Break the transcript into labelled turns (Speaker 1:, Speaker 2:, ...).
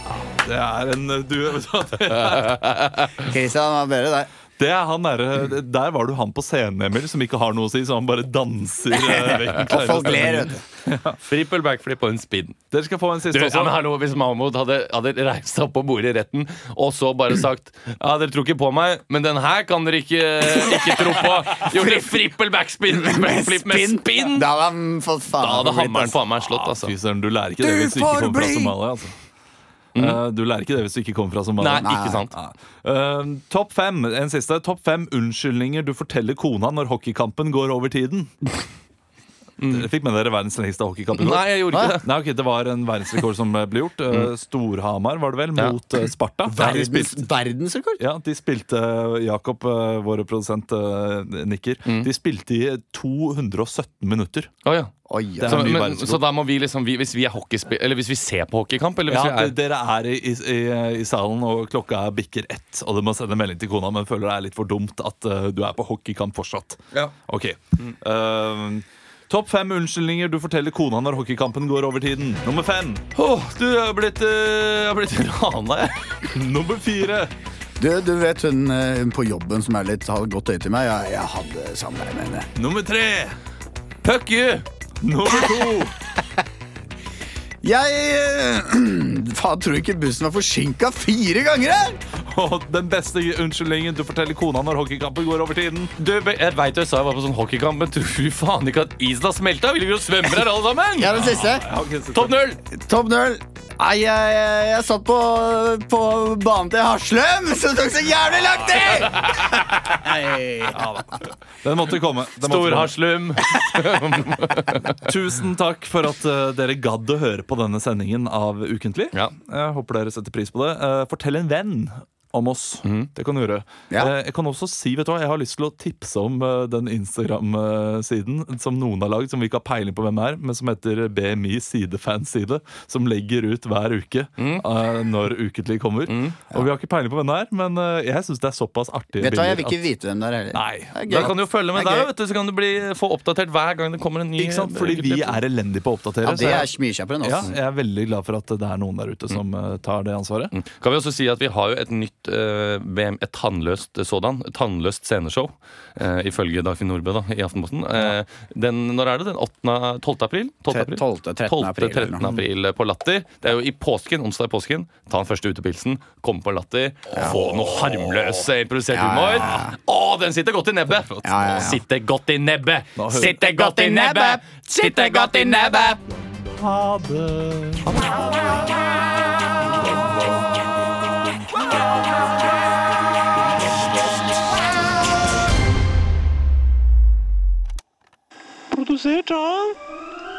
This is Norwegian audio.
Speaker 1: Det er en eh, du, vet du hva, det-
Speaker 2: Kristian, hva bedre deg?
Speaker 1: det er han der, der var du han på scenen, Emil, som ikke har noe å si, så han bare danser eh, vekk. den
Speaker 2: Og
Speaker 1: kleine
Speaker 2: folk ler,
Speaker 1: stemningen.
Speaker 2: vet du.
Speaker 3: Frippel, backflip og en spinn.
Speaker 1: Dere skal få en
Speaker 3: Du,
Speaker 1: siste
Speaker 3: ja,
Speaker 1: også.
Speaker 3: men hallo, Hvis Mahmoud hadde, hadde reist seg opp på bordet i retten og så bare sagt Ja, dere tror ikke på meg, men den her kan dere ikke, ikke tro på. Gjorde frippel backspin, backflip med spinn!
Speaker 2: Da hadde han fått faen.
Speaker 3: Da hadde
Speaker 2: for blitt,
Speaker 3: hammeren
Speaker 2: altså.
Speaker 3: faen meg slått, altså.
Speaker 1: Fy søren, du lærer ikke det hvis du ikke kommer fra Somalia. Altså.
Speaker 2: Mm.
Speaker 1: Eh, Du lærer ikke det hvis du ikke kommer fra Somalia.
Speaker 3: Nei, ikke sant.
Speaker 1: Eh, topp fem en siste. Topp fem unnskyldninger du forteller kona når hockeykampen går over tiden. Dere fikk med dere verdens lengste hockeykamp i går?
Speaker 3: Mm. Nei, jeg gjorde ikke det. Mm.
Speaker 1: Nei, ok, Det var en verdensrekord som ble gjort. Eh, Storhamar, var det vel,
Speaker 3: Ja.
Speaker 1: mot eh, Sparta. Der de
Speaker 2: Verdens,
Speaker 1: spilte-
Speaker 2: verdensrekord?
Speaker 1: ja, de spilte Jakob, eh, vår produsent, eh, nikker.
Speaker 3: Mm.
Speaker 1: De spilte i 217 minutter.
Speaker 3: Å, ja.
Speaker 2: Oi,
Speaker 1: Det
Speaker 2: oi.
Speaker 3: så,
Speaker 1: er mye
Speaker 3: men,
Speaker 1: verdensrekord.
Speaker 3: så da må vi liksom vi, Hvis vi er hockeyspill Eller hvis vi ser på hockeykamp eller hvis
Speaker 1: Ja,
Speaker 3: vi
Speaker 1: at dere er i, i, i salen, og klokka er bikker ett, og du må sende melding til kona, men føler det er litt for dumt at eh, du er på hockeykamp fortsatt.
Speaker 3: Ja.
Speaker 1: Ok. Eh, Topp fem unnskyldninger du forteller kona når hockeykampen går over tiden. Nummer fem.
Speaker 3: er Åh, du, jeg har blitt, eh, jeg har blitt rana, jeg.
Speaker 1: Nummer fire.
Speaker 2: Du, du vet hun, eh, hun på jobben som er litt, har godt øye til meg? Jeg, jeg hadde samleie med henne.
Speaker 1: Nummer tre.
Speaker 3: Fuck you!
Speaker 1: Nummer to.
Speaker 2: Jeg eh, faen, tror ikke bussen var forsinka fire ganger her!
Speaker 1: Og den beste unnskyldningen du forteller kona når hockeykampen går over tiden.
Speaker 3: Du, jeg veit du sa jeg var på sånn hockeykamp, men tror du faen ikke at isen har smelta? Vi ligger og svømmer her alle sammen!
Speaker 2: Ja, den siste.
Speaker 3: Topp null!
Speaker 2: Topp null. Nei, jeg, jeg, jeg satt på, på banen til Haslum, så det tok så jævlig lang tid! Nei.
Speaker 1: Den måtte komme. Den måtte komme.
Speaker 3: Storharslum.
Speaker 1: Tusen takk for at eh, dere gadd å høre på denne sendingen av Ukentlig.
Speaker 3: Ja.
Speaker 1: Jeg håper dere setter pris på det. Eh, fortell en venn om oss. Det kan du gjøre.
Speaker 2: Mhm. Ja.
Speaker 1: Eh, Jeg kan også si, vet du hva, jeg har lyst til å tipse om eh, den Instagram-siden som noen har lagd, som vi ikke har peiling på hvem er, men som heter BMI sidefanside, som legger ut hver uke
Speaker 2: Mhm.
Speaker 1: eh, når uketlig kommer. Og vi har ikke peiling på hvem det er, men eh, jeg syns det er såpass artige
Speaker 2: Vet du hva, jeg vil
Speaker 1: bilder
Speaker 2: ikke
Speaker 1: at-
Speaker 2: vite hvem det er heller.
Speaker 1: Nei.
Speaker 2: Det er gøy.
Speaker 3: Da kan du jo følge med
Speaker 2: Det
Speaker 3: der,
Speaker 2: er gøy.
Speaker 3: vet du, så kan du bli, få oppdatert hver gang det kommer en ny
Speaker 1: Ikke sant? Fordi vi er elendige på å oppdatere.
Speaker 2: Ja,
Speaker 1: så
Speaker 2: det
Speaker 1: jeg-
Speaker 2: er altså. mye kjappere enn
Speaker 1: ja,
Speaker 2: oss.
Speaker 1: jeg er veldig glad for at det er noen der ute som
Speaker 2: Mm.
Speaker 1: eh, tar det ansvaret.
Speaker 3: Kan vi også si at vi har jo et nytt eh, VM, et tannløst sådan, et tannløst sceneshow, eh, ifølge Dagfinn Nordbø da, i Aftenposten. Eh, den, når er det? Den 8, 12. april? 12. april?
Speaker 2: 12., 13.
Speaker 3: 12.,
Speaker 2: april,
Speaker 3: 13.
Speaker 2: eller noe.
Speaker 3: april eh, på Latter. Det er jo i påsken, onsdag i påsken. Ta den første utepilsen, kom på Latter, få noe harmløs eh, improvisert humor. Å, den sitter godt i nebbet!
Speaker 2: ja, ja.
Speaker 3: Sitter godt i nebbet!
Speaker 1: hører-
Speaker 3: Sitter godt i nebbet! Sitter godt i nebbet!
Speaker 4: Produsert av